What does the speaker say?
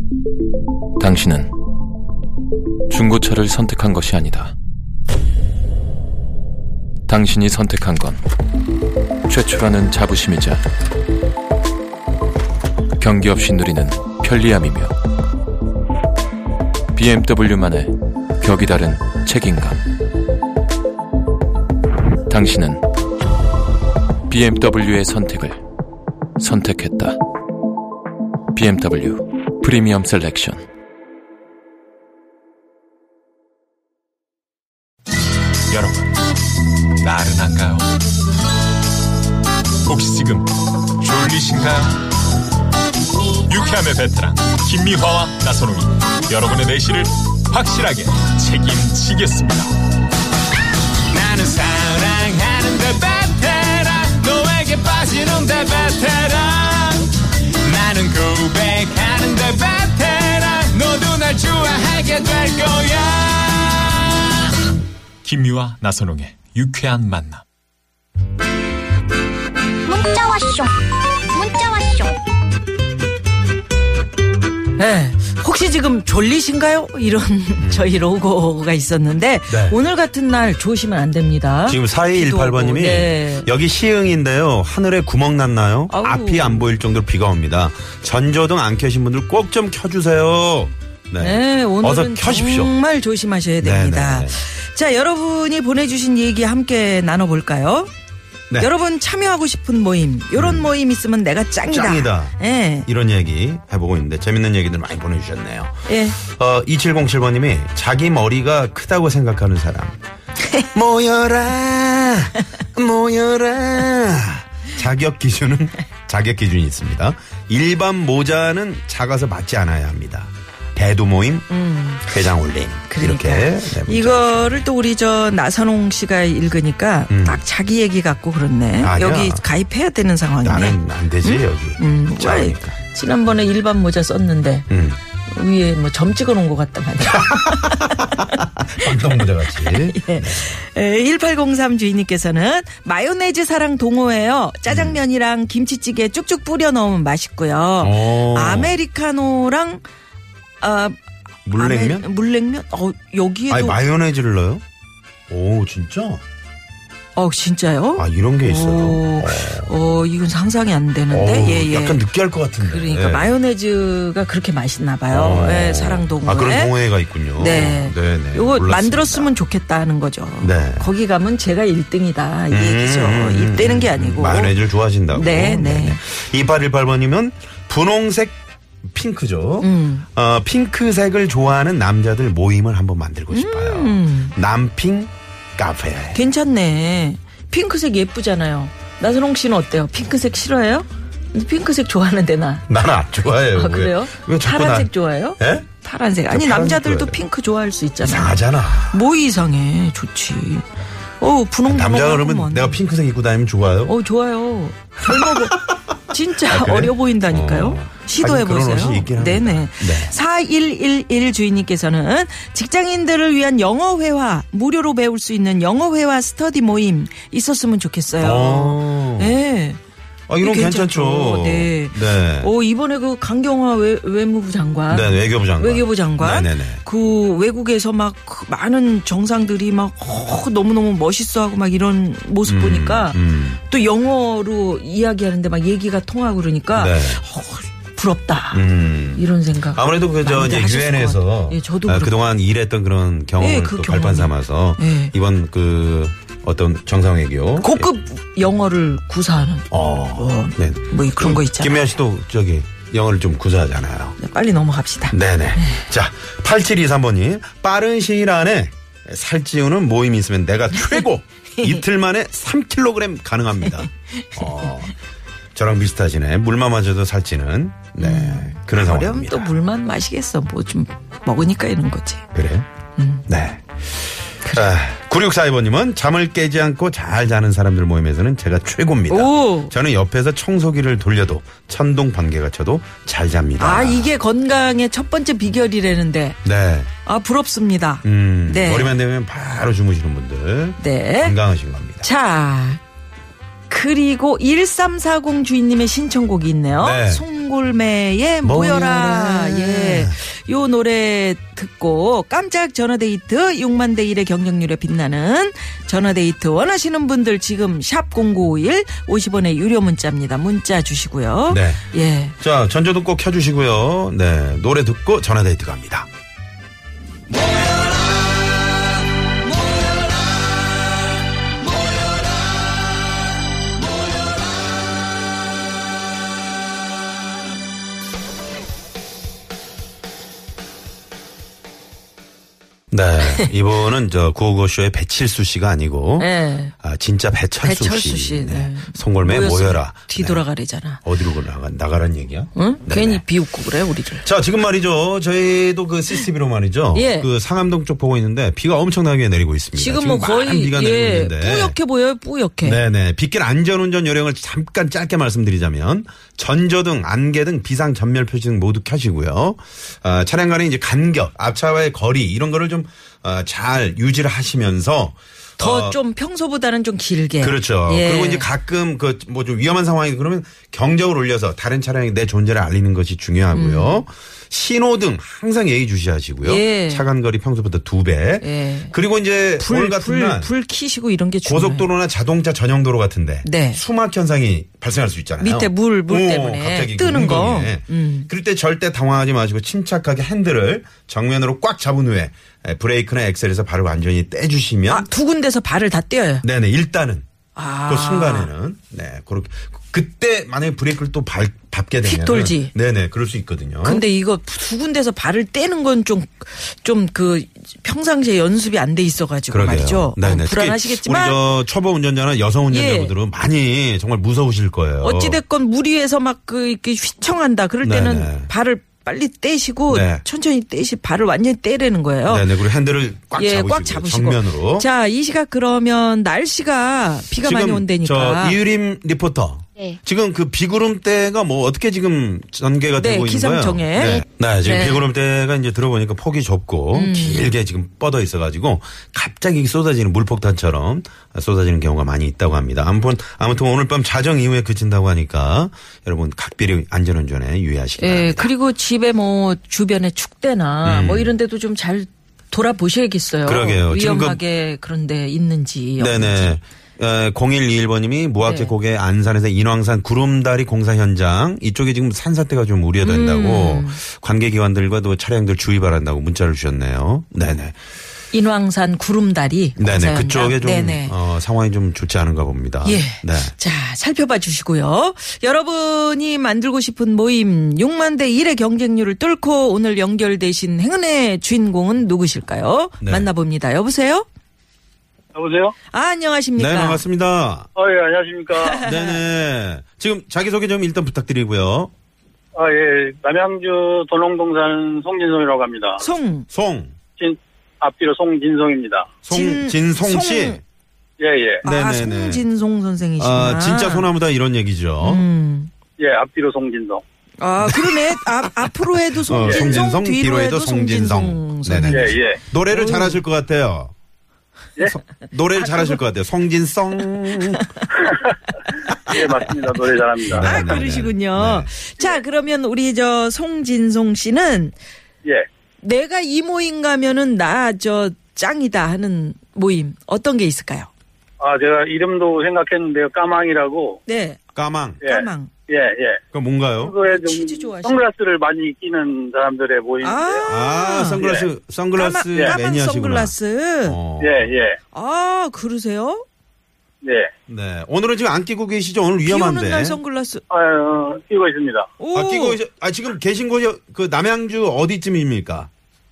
당신은 중고차를 선택한 것이 아니다. 당신이 선택한 건 최초라는 자부심이자 경기 없이 누리는 편리함이며 BMW만의 격이 다른 책임감. 당신은 BMW의 선택을 선택했다. BMW 프리미엄 셀렉션. 여러분, 나른한가요? 혹시 지금 졸리신가요? 유쾌함의 베테랑 김미화와 나선홍이 여러분의 내실을 확실하게 책임지겠습니다. 나는 사랑하는데 베테랑 너에게 빠지는데 베테랑 나는 고백하는데 베테랑 너도 날 좋아하게 될 거야. 김유와 나선홍의 유쾌한 만남. 문자 왔쇼 문자 왔쇼 네. 혹시 지금 졸리신가요? 이런 저희 로고가 있었는데 음. 네. 오늘 같은 날 조심은 안 됩니다. 지금 아? 비도 오고, 4218번님이 네. 여기 시흥인데요. 하늘에 구멍 났나요? 아우. 앞이 안 보일 정도로 비가 옵니다. 전조등 안 켜신 분들 꼭 좀 켜주세요. 네. 네, 어서 오늘은 켜십시오. 정말 조심하셔야 네, 됩니다. 네, 네. 자, 여러분이 보내주신 얘기 함께 나눠볼까요? 네. 음. 여러분 참여하고 싶은 모임, 이런 모임 있으면 내가 짱이다. 짱이다. 예, 이런 얘기 해보고 있는데 재밌는 얘기들 많이 보내주셨네요. 예. 어, 2707번님이 자기 머리가 크다고 생각하는 사람. 모여라, 모여라. 자격 기준은 자격 기준이 있습니다. 일반 모자는 작아서 맞지 않아야 합니다. 대두 모임, 회장 올림 음. 그러니까. 이렇게 네, 문자. 이거를 또 우리 저 나선홍 씨가 읽으니까 음. 딱 자기 얘기 같고 그렇네. 아니야. 여기 가입해야 되는 상황이네. 나는 안 되지 여기. 음, 예. 왜 작으니까. 지난번에 일반 모자 썼는데 음, 위에 뭐 점 찍어 놓은 것 같단 말이야. 빵떡 모자 같이. 예. 1803 주인님께서는 마요네즈 사랑 동호회요. 짜장면이랑 김치찌개 쭉쭉 뿌려 넣으면 맛있고요. 오. 아메리카노랑 아, 물냉면? 아메- 물냉면? 어, 여기에도 아니 마요네즈를 넣어요? 오 진짜? 어, 진짜요? 아 이런 게 있어요. 오. 어, 이건 상상이 안 되는데. 어우, 예, 예. 약간 느끼할 것 같은데. 그러니까 예. 마요네즈가 그렇게 맛있나 봐요. 어. 예, 사랑 동호회. 아, 그런 동호회가 있군요. 네. 네, 네. 요거 몰랐습니다. 만들었으면 좋겠다는 거죠. 네. 거기 가면 제가 1등이다. 이 얘기죠. 음, 음, 입대는 게 음, 아니고. 마요네즈를 좋아하신다고. 네, 네. 2818번이면 분홍색 핑크죠. 음. 어, 핑크색을 좋아하는 남자들 모임을 한번 만들고 싶어요. 음. 남핑 카페. 그 괜찮네. 핑크색 예쁘잖아요. 나선홍 씨는 어때요? 핑크색 싫어해요? 근데 핑크색 좋아하는데 나. 난 안 좋아해요. 아, 왜- 그래요? 왜 자꾸 파란색 나- 좋아해요? 예? 파란색. 아니, 저 파란색 남자들도 좋아해요. 핑크 좋아할 수 있잖아요. 이상하잖아. 뭐 이상해. 좋지. 어, 분홍 남자 그러면 내가 핑크색 입고 다니면 좋아요. 어, 좋아요. 잘 먹어. 진짜 아, 그래? 어려 보인다니까요. 어. 시도해 하긴 그런 보세요. 옷이 있긴 합니다. 네네. 네. 4111 주인님께서는 직장인들을 위한 영어 회화 무료로 배울 수 있는 영어 회화 스터디 모임 있었으면 좋겠어요. 오. 네. 아, 이런 이게 괜찮죠. 네. 네. 오 이번에 그 강경화 외, 무부 장관. 네, 외교부 장관. 외교부 장관. 네네네. 그 외국에서 막그 많은 정상들이 막 어, 너무너무 멋있어하고 막 이런 모습 보니까 음. 또 영어로 이야기하는데 막 얘기가 통하고 그러니까 네. 어, 부럽다 음. 이런 생각. 아무래도 그저 많이들 이제 하셨을 것 유엔에서 같아요. 예, 저도 그렇고. 그동안 일했던 그런 경험을 예, 그 또 경험이. 발판 삼아서 예. 이번 그 어떤 정상회교 고급 영어를 구사하는 어, 네. 뭐 그런 거 있잖아요. 김미아 씨도 저기 영어를 좀 구사하잖아요. 네, 빨리 넘어갑시다. 네네. 자, 8723번님 빠른 시일 안에 살찌우는 모임이 있으면 내가 최고 이틀 만에 3kg 가능합니다. 어, 저랑 비슷하시네. 물만 마셔도 살찌는 네 그런 음. 그럼 상황입니다. 또 물만 마시겠어. 뭐 좀 먹으니까 이런 거지. 그래요? 음. 네. 아, 9642번님은 잠을 깨지 않고 잘 자는 사람들 모임에서는 제가 최고입니다. 오. 저는 옆에서 청소기를 돌려도 천둥 번개가 쳐도 잘 잡니다. 아 이게 건강의 첫 번째 비결이라는데 네. 아 부럽습니다. 음, 네. 머리만 대면 바로 주무시는 분들 네. 건강하신 겁니다. 자, 그 그리고 1340 주인님의 신청곡이 있네요. 네. 송골매의 모여라. 모여라. 예. 요 노래 듣고 깜짝 전화데이트 6만 대 1의 경쟁률에 빛나는 전화데이트 원하시는 분들 지금 샵 0951 50원의 유료 문자입니다. 문자 주시고요. 네. 예. 자, 전조등 꼭 켜주시고요. 네. 노래 듣고 전화데이트 갑니다. 네. 이분은 저 구호고쇼의 배칠수 씨가 아니고. 예. 아, 진짜 배철수, 배철수 씨. 씨, 네. 네. 송골매 모여서 모여라. 뒤돌아가래잖아. 네. 어디로 나가, 나가란 얘기야? 응? 네네. 네, 괜히 비웃고 그래 우리를. 자, 지금 말이죠. 저희도 그 CCTV로 말이죠. 예. 그 상암동 쪽 보고 있는데 비가 엄청나게 내리고 있습니다. 지금 뭐 많은 거의 비가 내리고 예, 있는데. 뿌옇게 보여요. 뿌옇게. 네네. 빗길 안전운전 요령을 잠깐 짧게 말씀드리자면 전조등, 안개등, 비상 전멸 표지 등 모두 켜시고요. 아, 차량 간의 이제 간격, 앞차와의 거리 이런 거를 좀 아, 잘 유지를 하시면서 더 어, 좀 평소보다는 좀 길게. 그렇죠. 예. 그리고 이제 가끔 그 뭐 좀 위험한 상황이 그러면 경적을 올려서 다른 차량에 내 존재를 알리는 것이 중요하고요. 신호등 항상 예의주시하시고요. 음. 예. 차간거리 평소보다 두 배. 예. 그리고 이제 오늘 불, 같은 불, 날 불 키시고 이런 게 중요해요. 고속도로나 자동차 전용도로 같은데 음. 네. 수막 현상이 발생할 수 있잖아요. 밑에 물, 물 오, 때문에 갑자기 그 뜨는 거. 음. 운동에. 그럴 때 절대 당황하지 마시고 침착하게 핸들을 정면으로 꽉 잡은 후에 브레이크나 엑셀에서 발을 완전히 떼주시면 아, 두 군데서 발을 다 떼어요. 네네 일단은 아. 그 순간에는 네 그렇게 그때 만약에 브레이크를 또 밟, 밟게 되면 돌지. 네네 그럴 수 있거든요. 근데 이거 두 군데서 발을 떼는 건 좀 좀 그 평상시에 연습이 안 돼 있어가지고 그러게요. 말이죠. 네네. 어, 특히 우리 불안하시겠지만 예. 저 초보 운전자나 여성 운전자분들은 많이 정말 무서우실 거예요. 어찌됐건 무리해서 막 그 이렇게 휘청한다. 그럴 때는 네네. 발을 빨리 떼시고 네. 천천히 떼시 발을 완전히 떼라는 거예요. 네네 그리고 핸들을 꽉 예, 잡으시고 꽉 잡으시고. 정면으로. 자, 이 시각 그러면 날씨가 비가 많이 지금 온다니까. 저 이유림 리포터. 네. 지금 그 비구름대가 뭐 어떻게 지금 전개가 네, 되고 있는 거예요? 기상청에. 네. 네, 지금 네. 음. 비구름대가 이제 들어보니까 폭이 좁고 길게 지금 뻗어 있어가지고 갑자기 쏟아지는 물폭탄처럼 쏟아지는 경우가 많이 있다고 합니다. 아무튼 아무튼 오늘 밤 자정 이후에 그친다고 하니까 여러분 각별히 안전운전에 유의하시기 예, 바랍니다. 그리고 집에 뭐 주변에 축대나 네. 음. 뭐 이런 데도 좀 잘 돌아보셔야겠어요. 그러게요. 지금 그- 위험하게 그런데 있는지. 없는지. 네네. 0121번님이 네. 모학계 고개 안산에서 인왕산 구름다리 공사 현장 이쪽에 지금 산사태가 좀 음. 우려된다고 관계기관들과도 차량들 주의 바란다고 문자를 주셨네요. 네네. 인왕산 구름다리. 네네. 공사현장. 그쪽에 좀 네네. 어, 상황이 좀 좋지 않은가 봅니다. 예. 네. 자, 살펴봐 주시고요. 여러분이 만들고 싶은 모임 6만 대 1의 경쟁률을 뚫고 오늘 연결되신 행운의 주인공은 누구실까요? 네. 만나봅니다. 여보세요? 여보세요? 아, 안녕하십니까? 네, 반갑습니다. 아, 예, 안녕하십니까. 네네. 지금 자기소개 좀 일단 부탁드리고요. 아, 예, 남양주 도농동산 송진성이라고 합니다. 송. 송. 진, 앞뒤로 송진성입니다. 송, 진- 진송 씨. 송. 예, 예. 아, 네네네. 송진송 선생이시구나. 아, 진짜 소나무다 이런 얘기죠. 음. 예, 앞뒤로 송진성. 아, 그러네. 앞, 앞으로 해도 어, 송진성, 뒤로 해도 송진성. 네네. 예, 예. 음. 노래를 잘하실 것 같아요. 예? 성- 노래를 잘하실 것 같아요. 성진성. 예, 맞습니다. 노래 잘합니다. 아, 네네네. 그러시군요. 자, 그러면 우리 저 송진송 씨는 네. 예. 내가 이 모임 가면은 나 저 짱이다 하는 모임 어떤 게 있을까요? 아, 제가 이름도 생각했는데요. 까망이라고. 네. 까망. 예. 까망. 예, 예. 그 뭔가요? 평소에 어? 치즈 좀 좋아하시네. 선글라스를 많이 끼는 사람들의 모임인데요. 아, 선글라스, 선글라스 예. 까마- 까망 매니아시구나. 선글라스. 어. 예, 예. 아, 그러세요? 예. 네. 오늘은 지금 안 끼고 계시죠? 오늘 비 위험한데. 오는 날 선글라스. 아, 어, 끼고 있습니다. 오. 아, 끼고 계셔- 아, 지금 계신 곳이 그 남양주 어디쯤입니까?